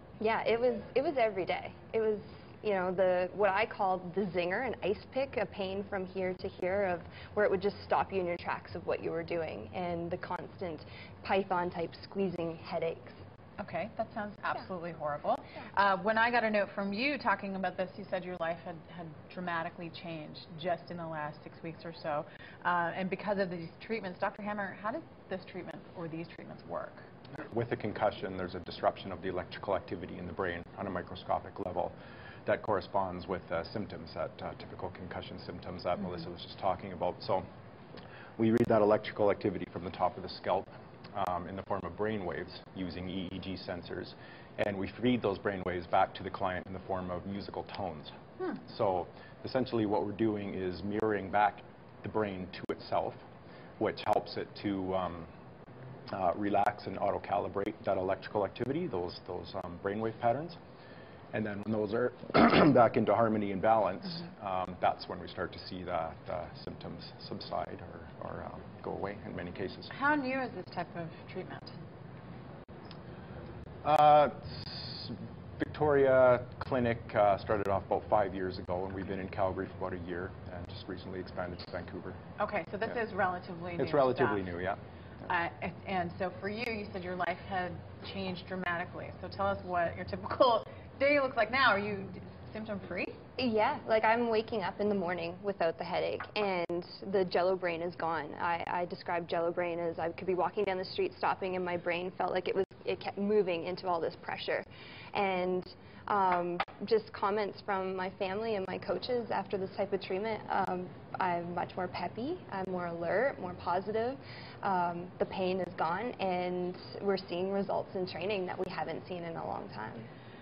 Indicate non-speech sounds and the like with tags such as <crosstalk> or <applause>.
Yeah, it was. It was every day. It was you know, the what I called the zinger, an ice pick, a pain from here to here of where it would just stop you in your tracks of what you were doing, and the constant python-type squeezing headaches. Okay, that sounds absolutely yeah. horrible. Uh, when I got a note from you talking about this, you said your life had, had dramatically changed just in the last six weeks or so. Uh, and because of these treatments, Dr. Hammer, how does this treatment or these treatments work? With a concussion, there's a disruption of the electrical activity in the brain on a microscopic level that corresponds with uh, symptoms, that uh, typical concussion symptoms that mm -hmm. Melissa was just talking about. So we read that electrical activity from the top of the scalp um, in the form of brain waves using EEG sensors, and we feed those brain waves back to the client in the form of musical tones. Hmm. So essentially what we're doing is mirroring back the brain to itself, which helps it to um, uh, relax and auto-calibrate that electrical activity, those, those um, brainwave patterns. And then when those are <clears throat> back into harmony and balance, mm -hmm. um, that's when we start to see that uh, symptoms subside or, or um, go away in many cases. How new is this type of treatment? Uh, Victoria Clinic uh, started off about five years ago, and we've been in Calgary for about a year, and just recently expanded to Vancouver. Okay, so this yeah. is relatively new. It's relatively stuff. new, yeah. Uh, and so for you, you said your life had changed dramatically. So tell us what your typical day looks like now. Are you symptom free? Yeah, like I'm waking up in the morning without the headache and the jello brain is gone. I, I describe jello brain as I could be walking down the street stopping and my brain felt like it was it kept moving into all this pressure. And um, just comments from my family and my coaches after this type of treatment, um, I'm much more peppy, I'm more alert, more positive. Um, the pain is gone and we're seeing results in training that we haven't seen in a long time.